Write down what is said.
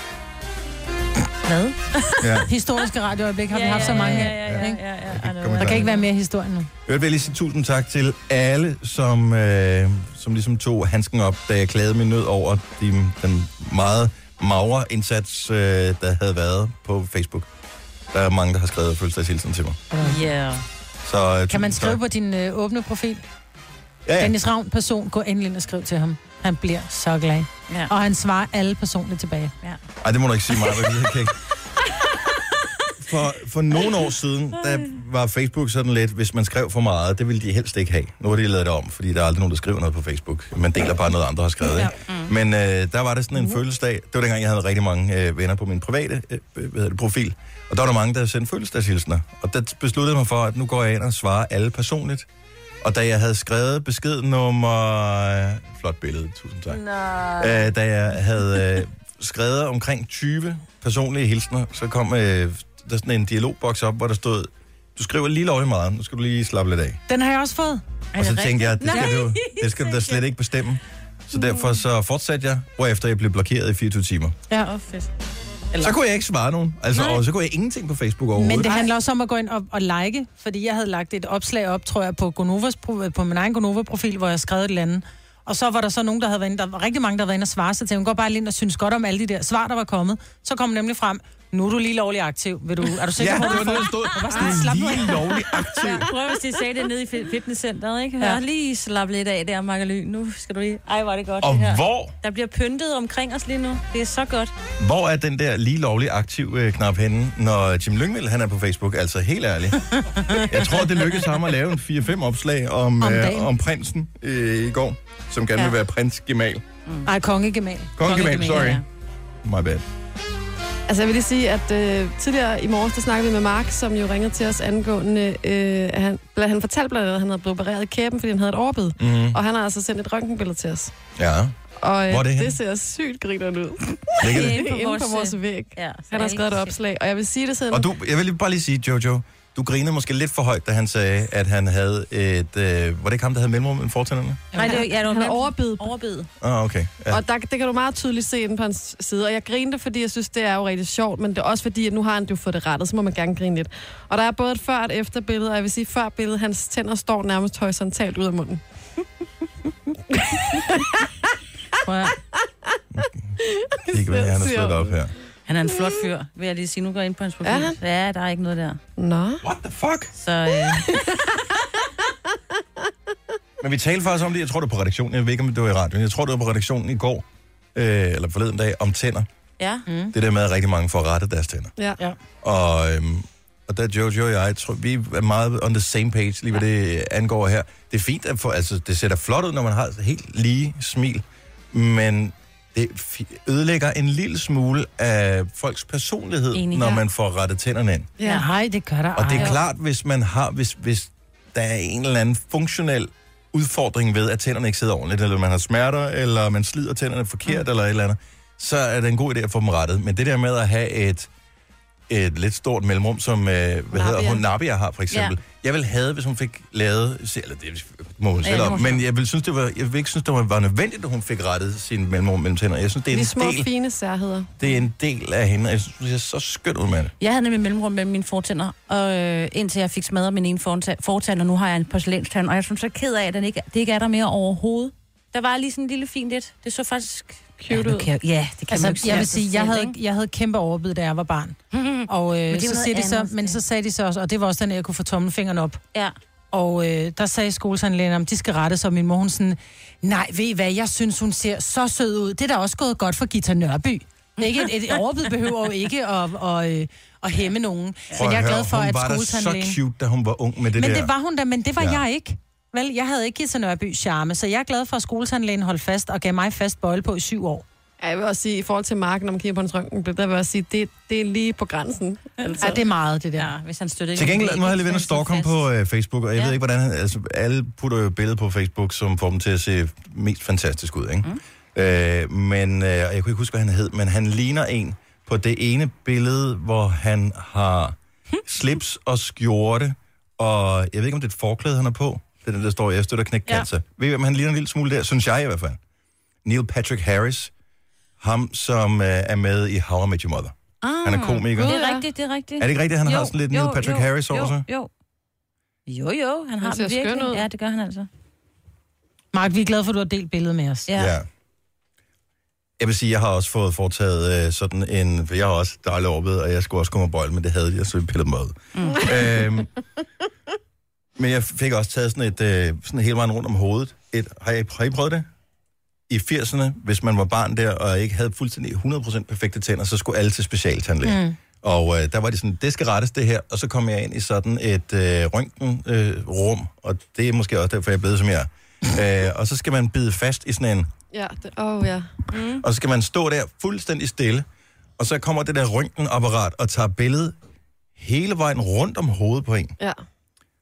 Hvad? Ja. Historiske radioøjeblik har vi haft så mange af. Ja, ja, ja. ja, ja, komme ja, i Der kan gang. ikke være mere historie nu. Jeg vil jeg lige sige tusind tak til alle, som, øh, som ligesom tog handsken op, da jeg klagede min nød over de, den meget magre indsats, øh, der havde været på Facebook. Der er mange, der har skrevet fødselsdagshilsen til mig. Yeah. Så, øh, Kan man tusind skrive tak. på din øh, åbne profil? Ja, ja. Dennis Ravn, person, gå endelig ind og skriv til ham. Han bliver så glad. Ja. Og han svarer alle personligt tilbage. Ja. Ej, det må du ikke sige mig, for jeg kan ikke. For, for nogle år siden, der var Facebook sådan lidt, hvis man skrev for meget, det ville de helst ikke have. Nu har de lavet det om, fordi der er aldrig nogen, der skriver noget på Facebook. Man deler bare noget, andre har skrevet. Ikke? Men øh, der var det sådan en fødselsdag. Det var dengang, jeg havde rigtig mange øh, venner på min private øh, hvad hedder det, profil. Og der var der mange, der sendte fødselsdagshilsner. Og der besluttede jeg mig for, at nu går jeg ind og svarer alle personligt. Og da jeg havde skrevet besked nummer... Flot billede, tusind tak. Øh, da jeg havde øh, skrevet omkring 20 personlige hilsner, så kom øh, der sådan en dialogboks op, hvor der stod, du skriver lige lovlig meget, nu skal du lige slappe lidt af. Den har jeg også fået. Og så tænkte jeg, det skal, du, det Mm. skal du da slet ikke bestemme. Så derfor så fortsatte jeg, hvorefter jeg blev blokeret i 24 timer. Ja. Åh, fedt. Så kunne jeg ikke svare nogen, altså, og så kunne jeg ingenting på Facebook overhovedet. Men det handler også om at gå ind og, og like, fordi jeg havde lagt et opslag op, tror jeg, på, Gonovas, pro- på min egen Gonova-profil, hvor jeg skrev et eller andet. Og så var der så nogen, der havde været inde, der var rigtig mange, der havde været inde og svare sig til, hun går bare lige ind og synes godt om alle de der svar, der var kommet. Så kom nemlig frem, nu er du lige lovlig aktiv. Vil du, er du sikker Ja, på, det at var du noget, får der stod. Jeg var sådan, Du slap er nu af. lige lovlig aktiv. Prøv hvis de sagde det nede i fit- fitnesscenteret, ikke? Hør, ja. lige slappe lidt af der, Magali. Nu skal du lige... Ej, var det godt, Og det her. hvor, Der bliver pyntet omkring os lige nu. Det er så godt. hvor er den der lige lovlig aktiv øh, knap henne, når Jim Lyngvild han er på Facebook? Altså helt ærligt. Jeg tror, det lykkedes ham at lave en 4-5 opslag om, Om om, dagen. øh, om prinsen øh, i går, som gerne ja. vil være prinsgemal. Nej, kongegemal. Kongegemal, sorry. ja. My bad. Altså jeg vil lige sige, at øh, tidligere i morges, der snakkede vi med Mark, som jo ringede til os angående, øh, at han, bla- han fortalte blandt andet, at han havde blevet opereret i kæben, fordi han havde et overbid. Mhm. Mm. Og han har altså sendt et røntgenbillede til os. Ja. Og øh, Hvor er det henne? det ser sygt grinerende ud. Ligger det? Det er inde på Inde på vores... øh, vores væg. Ja, Han har skrevet et alle- opslag, og jeg vil sige det sidder Og du, jeg vil lige- bare lige sige, Jojo, du grinede måske lidt for højt, da han sagde, at han havde et... Øh, var det ikke ham, der havde mellemrum end fortænderne? Nej, det var, ja, det var Han har mellem- overbid. overbid. Ah, okay. Ja. Og der, det kan du meget tydeligt se inde på hans side. Og jeg grinte, fordi jeg synes, det er jo rigtig sjovt, men det er også fordi, at nu har han det jo fået det rettet, så må man gerne grine lidt. Og der er både et før og et efterbillede, og jeg vil sige, før billede, hans tænder står nærmest horisontalt ud af munden. Prøv at... Det kan være, han har slået det op her. Han er en flot fyr, vil jeg lige sige. Nu går jeg ind på hans profil. Er han? Ja, der er ikke noget der. Nå. What the fuck? Så øh, Men vi talte faktisk om det, jeg tror, det var på redaktionen. Jeg ved ikke, om det var i radioen. Jeg tror, det var på redaktionen i går, øh, eller forleden dag, om tænder. ja. Mm. Det der med, at rigtig mange får rettet deres tænder. Ja. Ja. Og, øhm, og der Jojo og jeg, tror, vi er meget on the same page, lige hvad det angår her. Det er fint, at få, altså, det ser da flot ud, når man har et helt lige smil, men det fi- ødelægger en lille smule af folks personlighed, Enig. når Ja. man får rettet tænderne ind. Ja. Nej, det gør der Og det er ej. klart, hvis man har, hvis, hvis der er en eller anden funktionel udfordring ved, at tænderne ikke sidder ordentligt, eller man har smerter, eller man slider tænderne forkert, mm. eller et eller andet, så er det en god idé at få dem rettet. Men det der med at have et, et lidt stort mellemrum, som øh, hvad hedder hun, Nabia har for eksempel. Ja. Jeg vil have, hvis hun fik lavet, eller det må hun selv det må om, hun men selv. jeg vil, synes, det var, jeg vil ikke synes, det var, var nødvendigt, at hun fik rettet sin mellemrum mellem tænder. Jeg synes, det er, De en små, del, fine særheder. det er en del af hende, og jeg synes, det er så skønt ud med det. Jeg havde nemlig mellemrum mellem mine fortænder, og øh, indtil jeg fik smadret min ene fortand, fortand, og nu har jeg en porcelænstand, og jeg er sådan så ked af, at den ikke, det ikke er der mere overhovedet. Der var lige sådan en lille fin lidt. Det så faktisk Cute ja, ud. okay. Ja, det kan man Altså, jo ikke jeg vil sige sige, sig jeg selv, havde, ikke? jeg havde kæmpe overbid, da jeg var barn. Og øh, det er men, jo så noget siger de så, andet, men ja. så sagde de så også, og det var også den, jeg kunne få tommelfingeren op. Ja. Og øh, der sagde skolesandlægen, om de skal rette sig, og min mor hun sådan, nej, ved I hvad, jeg synes, hun ser så sød ud. Det er da også gået godt for Gita Nørby. Ikke, et, et overbid behøver jo ikke at, at, øh, at hæmme nogen. Prøv Men jeg er høre, glad for, at Hun var da skoletandlægen... så cute, da hun var ung med det Men der. det var hun da, men det var Ja. ja. jeg ikke. Vel, jeg havde ikke Gita Nørby charme, så jeg er glad for, at skoletandlægen holdt fast og gav mig fast bøjle på i syv år. Ja, jeg vil også sige, i forhold til Mark, når man kigger på hans røntgenblik, der vil jeg også sige, det, det er lige på grænsen. Altså. Ja, det er meget, det der. Ja, hvis han støtter Til gengæld må jeg lige vinde Stockholm på øh, Facebook, og jeg ja. ved ikke, hvordan han... Altså, alle putter jo billeder på Facebook, som får dem til at se mest fantastisk ud, ikke? Mm. Øh, men øh, og jeg kunne ikke huske, hvad han hed, men han ligner en på det ene billede, hvor han har slips og skjorte, og jeg ved ikke, om det er et forklæde, han har på. Det er den, der står, jeg støtter knæk Ja. cancer. Ved I, hvem han ligner en lille smule der? Synes jeg i hvert fald. Neil Patrick Harris. Ham, som øh, er med i How I Met Your Mother. Ah, Han er komiker. Det er rigtigt, det er rigtigt. Er det ikke rigtigt, han har sådan lidt Neil Patrick Harris over jo, sig? Jo, jo, jo, han har ser det virkelig. skøn ud. Ja, det gør han altså. øh, Mark, vi er glade for, at du har delt billedet med os. Ja. ja. Jeg vil sige, jeg har også fået foretaget øh, sådan en... For jeg har også dejlig overbid, og jeg skulle også komme og bøjle, men det havde jeg, så vi pillede mig ud. Mm. Øhm, men jeg fik også taget sådan et... Øh, sådan hele vejen rundt om hovedet. Et, har, I, har I prøvet det? I 80'erne, hvis man var barn der, og ikke havde fuldstændig 100% perfekte tænder, så skulle alle til specialtandlæge. Mm. Mm. Og øh, der var de sådan, det skal rettes det her, og så kom jeg ind i sådan et øh, røntgenrum, øh, rum, og det er måske også derfor, jeg er blevet, som jeg er. Øh, og så skal man bide fast i sådan en Ja, det, oh, ja. Mm. og så skal man stå der fuldstændig stille, og så kommer det der røntgenapparat og tager billedet hele vejen rundt om hovedet på en. Ja.